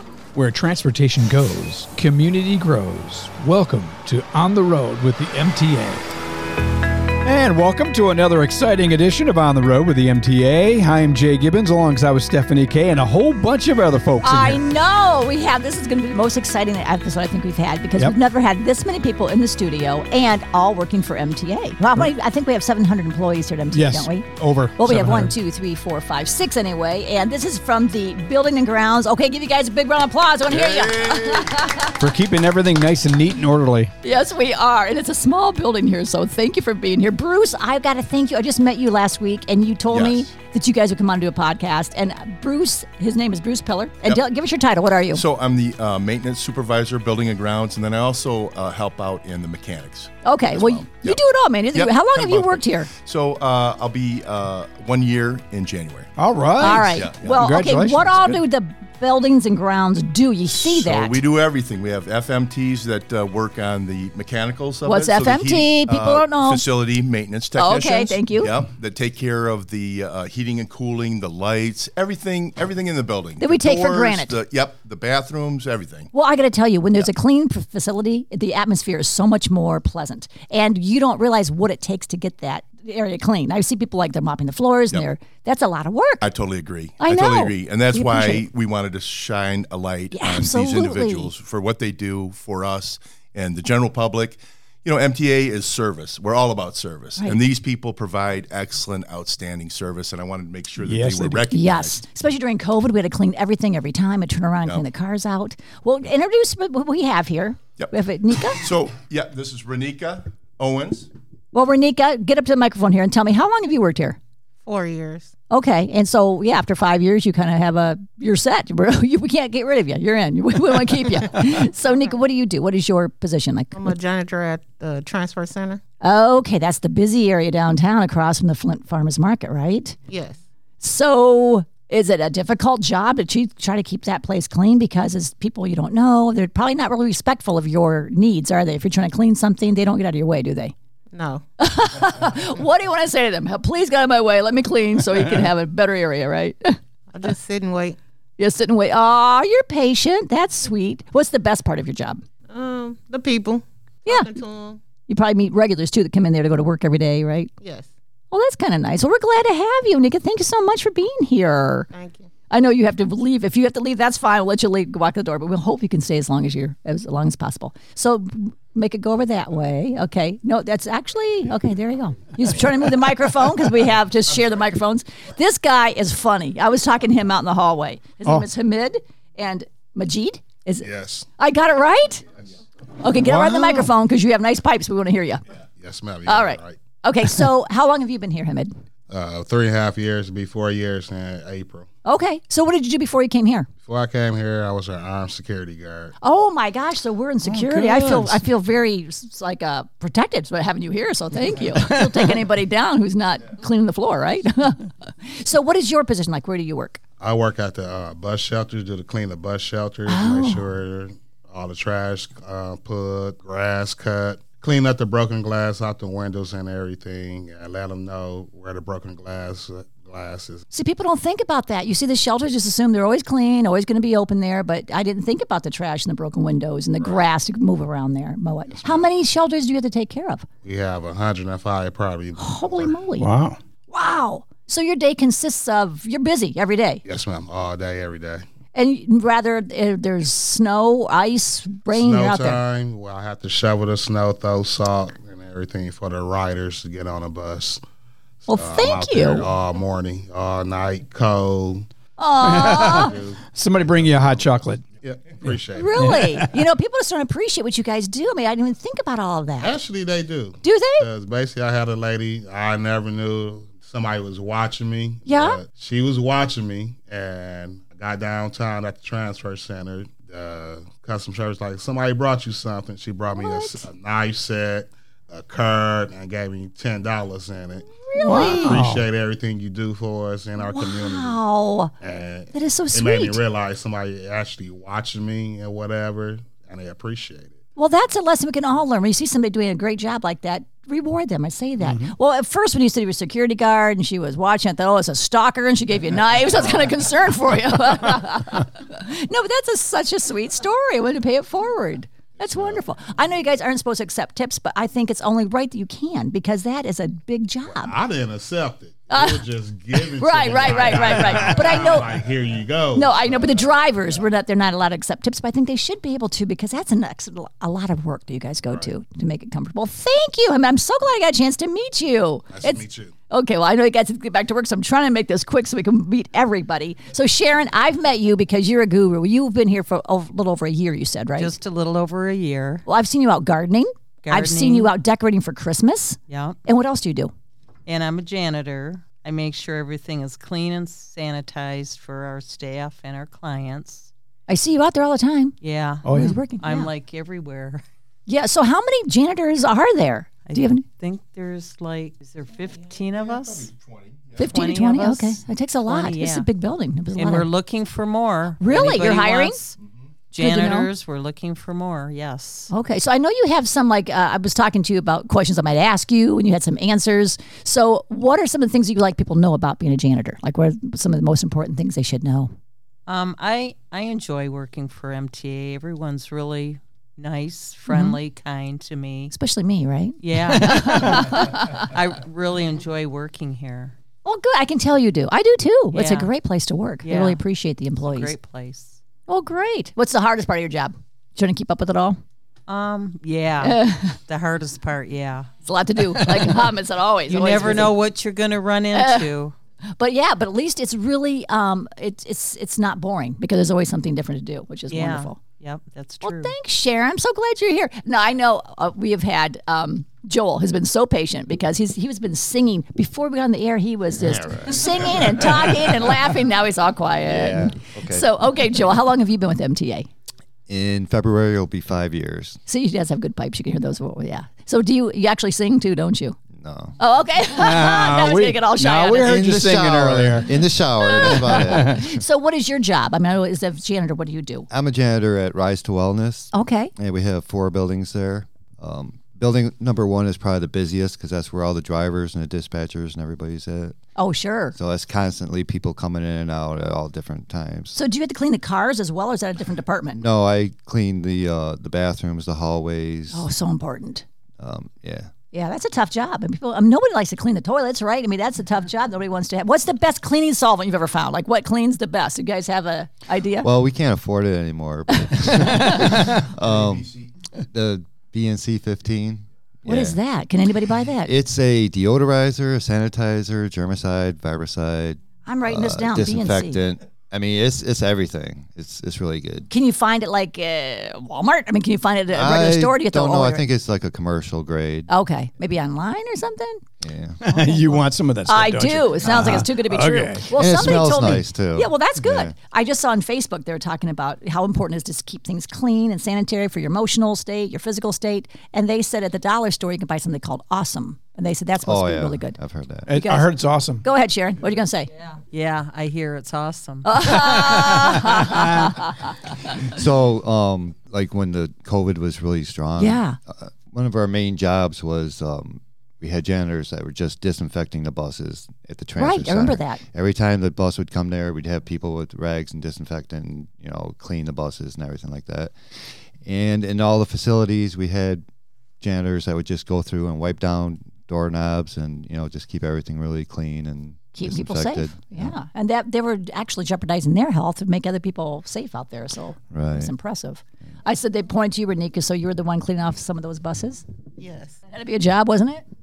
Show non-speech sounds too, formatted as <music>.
Where transportation goes, community grows. Welcome to On the Road with the MTA. And welcome to another exciting edition of On the Road with the MTA. I am Jay Gibbons alongside with Stephanie Kay and a whole bunch of other folks. in I here. know we have. This is going to be the most exciting episode I think we've had because Yep. we've never had this many people in the studio and all working for MTA. Well, how many- I think we have 700 employees here at MTA, Yes, don't we? over Well, we have one, 700. two, three, four, five, six anyway. And this is from the building and grounds. Okay, give you guys a big round of applause. I want to hear you. <laughs> For keeping everything nice and neat and orderly. Yes, we are. And it's a small building here, so thank you for being here. Bruce, I've got to thank you. I just met you last week, and you told me Yes. that you guys would come on and do a podcast. And Bruce, his name is Bruce Pillar. And Yep. tell- give us your title. What are you? So I'm the uh, maintenance supervisor, building and grounds, and then I also uh, help out in the mechanics. okay, as well, well. you Yep. do it all, man. Isn't Yep. you? How long have Kind of you both. worked here? So uh, I'll be uh, one year in January. All right. All right. Yeah, yeah. Well, okay, Congratulations. what all Good. do the buildings and grounds do? You see so that. we do everything. We have FMTs that uh, work on the mechanicals of What's it. So the FMT? heat, uh, People don't know. Oh, Facility maintenance Okay, technicians. thank you. Yep, that take care of the uh, heating and cooling, the lights, everything, everything in the building. That The we take for doors, granted. The, yep, the bathrooms, everything. Well, I got to tell you, when there's a clean p- facility, the atmosphere is so much more pleasant, and you don't realize what it takes to get that area clean. I see people like they're mopping the floors, and they're that's a lot of work. I totally agree. I totally know. agree. And that's We appreciate why it. we wanted to shine a light on absolutely. these individuals for what they do for us and the general public. You know, MTA is service. We're all about service. And these people provide excellent, outstanding service. And I wanted to make sure that Yes, they were they do. recognized. Yes, especially during COVID, we had to clean everything every time. I turn around, and clean the cars out. Well, introduce what what we have here. Yep. We have <laughs> Nika. So, yeah, this is Renika Owens. Well, Renika, get up to the microphone here and tell me how long have you worked here? Four years. Okay, and so yeah, after five years, you kind of have a you're set, bro. <laughs> You, we can't get rid of you. You're in. <laughs> We, we want to keep you. so, Nika, what do you do? What is your position like? I'm a janitor at the transfer center. Okay, that's the busy area downtown across from the Flint Farmers Market, right? Yes. So, is it a difficult job to che- try to keep that place clean because it's people you don't know? They're probably not really respectful of your needs, are they? If you're trying to clean something, they don't get out of your way, do they? No. What do you want to say to them? Please get out of my way. Let me clean so you can have a better area, right? <laughs> I just sit and wait. Yes, sit and wait. Aw, you're patient. That's sweet. What's the best part of your job? Um, the people. Yeah. Talking to 'em. You probably meet regulars too that come in there to go to work every day, right? Yes. Well, that's kind of nice. Well, we're glad to have you, Nika. Thank you so much for being here. Thank you. I know you have to leave. If you have to leave, that's fine. We'll let you leave, walk the door, but we'll hope you can stay as long as you as long as possible. So make it go over that way. Okay. No, that's actually okay. There you go. He's trying to move the microphone because we have to share the microphones. This guy is funny. I was talking to him out in the hallway. His name is Hamid and Majid. Is Yes. I got it right? Okay, get around the microphone because you have nice pipes. We want to hear you. Yes, ma'am. You All got right. it Okay, so <laughs> how long have you been here, Hamid? Uh, three and a half years, be four years in April. Okay, so what did you do before you came here? Before I came here, I was an armed security guard. Oh my gosh! So we're in security. I feel I feel very s- like uh, protected by having you here. So thank you. You'll take <laughs> anybody down who's not cleaning the floor, right? <laughs> so what is your position like? Where do you work? I work at the uh, bus shelters, do the clean the bus shelters, Oh. make sure all the trash uh, put, grass cut, clean up the broken glass out the windows and everything, and let them know where the broken glass uh, glass is. See, people don't think about that. You see, the shelters just assume they're always clean, always going to be open there. But I didn't think about the trash and the broken windows and the grass to move around there. Mow it. How many shelters do you have to take care of? We have 105 probably. Holy moly! Wow. Wow. So your day consists of you're busy every day, Yes, ma'am. All day, every day. and rather uh, there's snow, ice, rain. you're snow out there. time. Well, I have to shovel the snow, throw salt, and everything for the riders to get on the bus. Well, Uh, I'm thank out you. there all morning, all night, cold. Somebody bring you a hot chocolate. Yeah, appreciate it. <laughs> Really? you know, people just don't appreciate what you guys do. I mean, I didn't even think about all of that. Actually, they do. Do they? Because basically, I had a lady I never knew. Somebody was watching me. Yeah? but She was watching me, and I got downtown at the transfer center. Uh, custom service, like, somebody brought you something. She brought me a, s- a knife set, a card, and gave me $10 in it. Wow. appreciate everything you do for us in our community. Wow. And Oh, That is so it made me sweet. realize somebody actually watching me and whatever, and they appreciate it. Well, that's a lesson we can all learn. When you see somebody doing a great job like that, reward them. I say that. Well, at first, when you said you were a security guard and she was watching, I thought, oh, it's a stalker and she gave you knives. I was kind of concerned for you. <laughs> no, but that's a, such a sweet story. I want to pay it forward. That's wonderful. I know you guys aren't supposed to accept tips, but I think it's only right that you can because that is a big job. I didn't accept it. <laughs> You were just giving. Right, right, right, right, right. But I know. Like here you go. No, I know, but the drivers were not. They're not allowed to accept tips, but I think they should be able to because that's an ex- a lot of work that you guys go to to make it comfortable. Thank you. I mean, I'm so glad I got a chance to meet you. Nice to meet you. Okay, well, I know you guys have to get back to work, so I'm trying to make this quick so we can meet everybody. So, Sharon, I've met you because you're a guru. You've been here for a little over a year, you said, right? Just a little over a year. well, I've seen you out gardening. I've seen Gardening. you out decorating for Christmas. Yep. And what else do you do? And I'm a janitor. I make sure everything is clean and sanitized for our staff and our clients. I see you out there all the time. Yeah. Oh, yeah. Always working. I'm yeah. like everywhere. <laughs> yeah. So, how many janitors are there? Do you have any? think there's like, is there 15 of us? 15 to 20 20 of us. okay it takes a lot 20, this is a yeah. big building It was a And lot we're of- looking for more. Really? You're Anybody hiring? wants to know. janitors, we're looking for more. Yes. okay so i know you have some like uh, i was talking to you about questions i might ask you and you had some answers so what are some of the things that you like people to know about being a janitor like what are some of the most important things they should know Um, I I enjoy working for MTA. Everyone's really nice, Mm-hmm. friendly, kind to me. especially me right <laughs> Yeah, I really enjoy working here. well good i can tell you do i do too it's a Yeah. great place to work i Yeah. really appreciate the employees Great place. oh great what's the hardest part of your job trying to keep up with it all Um, <laughs> yeah, the hardest part. Yeah, it's a lot to <laughs> do like um, it's not always you always never busy. know what you're gonna <laughs> run into. But yeah, but at least it's really um it's it's it's not boring because there's always something different to do, which is yeah. wonderful. Yep, that's true. Well, thanks, Sharon. I'm so glad you're here. No, I know uh, we have had um, Joel has been so patient because he's he was been singing before we got on the air. He was just singing and talking and laughing. Now he's all quiet. Yeah, okay. So okay, Joel, how long have you been with MTA? In February, it'll be five years. So you guys have good pipes. You can hear those. Yeah. So do you you actually sing too? Don't you? No. Oh, okay. <laughs> That was gonna get all shy. nah, on we us. <laughs> heard you singing shower. earlier. In the shower. That's about it. So what is your job? I mean, I know as a janitor, what do you do? I'm a janitor at Rise to Wellness, Okay. and we have four buildings there. Um, building number one is probably the busiest because that's where all the drivers and the dispatchers and everybody's at. Oh, sure. So that's constantly people coming in and out at all different times. So do you have to clean the cars as well, or is that a different department? No, I clean the uh, the bathrooms, the hallways. Oh, so important. Um, yeah. Yeah, that's a tough job, and people. I mean, nobody likes to clean the toilets, right? I mean, that's a tough job. Nobody wants to have. What's the best cleaning solvent you've ever found? Like, what cleans the best? You guys have a idea? Well, we can't afford it anymore. <laughs> but, <laughs> um, the BNC 15. What is that? Can anybody buy that? It's a deodorizer, a sanitizer, germicide, viricide, I'm writing this uh, down. BNC. disinfectant. I mean, it's it's everything. It's it's really good. Can you find it like uh, Walmart? I mean, can you find it at a regular store? Do you I have to don't know. I order it? think it's like a commercial grade. Okay, maybe online or something. Yeah. you want some of that stuff? I don't do. you? Uh-huh. It sounds like it's too good to be Okay. true. Well, And it somebody smells told nice, me. too. Yeah, well, that's good. Yeah. I just saw on Facebook they were talking about how important it is to s- keep things clean and sanitary for your emotional state, your physical state, and they said at the dollar store you can buy something called Awesome, and they said that's supposed Oh to be yeah. really good. I've heard that. I, I heard it's awesome. Go ahead, Sharon. What are you gonna say? yeah, I hear it's awesome. So, um, like when the COVID was really strong. Yeah. Uh, one of our main jobs was um, we had janitors that were just disinfecting the buses at the transfer Right, I remember center. that. Every time the bus would come there, we'd have people with rags and disinfectant, and, you know, clean the buses and everything like that. And in all the facilities, we had janitors that would just go through and wipe down doorknobs and you know just keep everything really clean and Keep people disinfected. safe. Yeah. and that they were actually jeopardizing their health to make other people safe out there. So Right. it's impressive. I said they pointed to you, Renika, so you were the one cleaning off some of those buses. Yes. That'd be a job, wasn't it?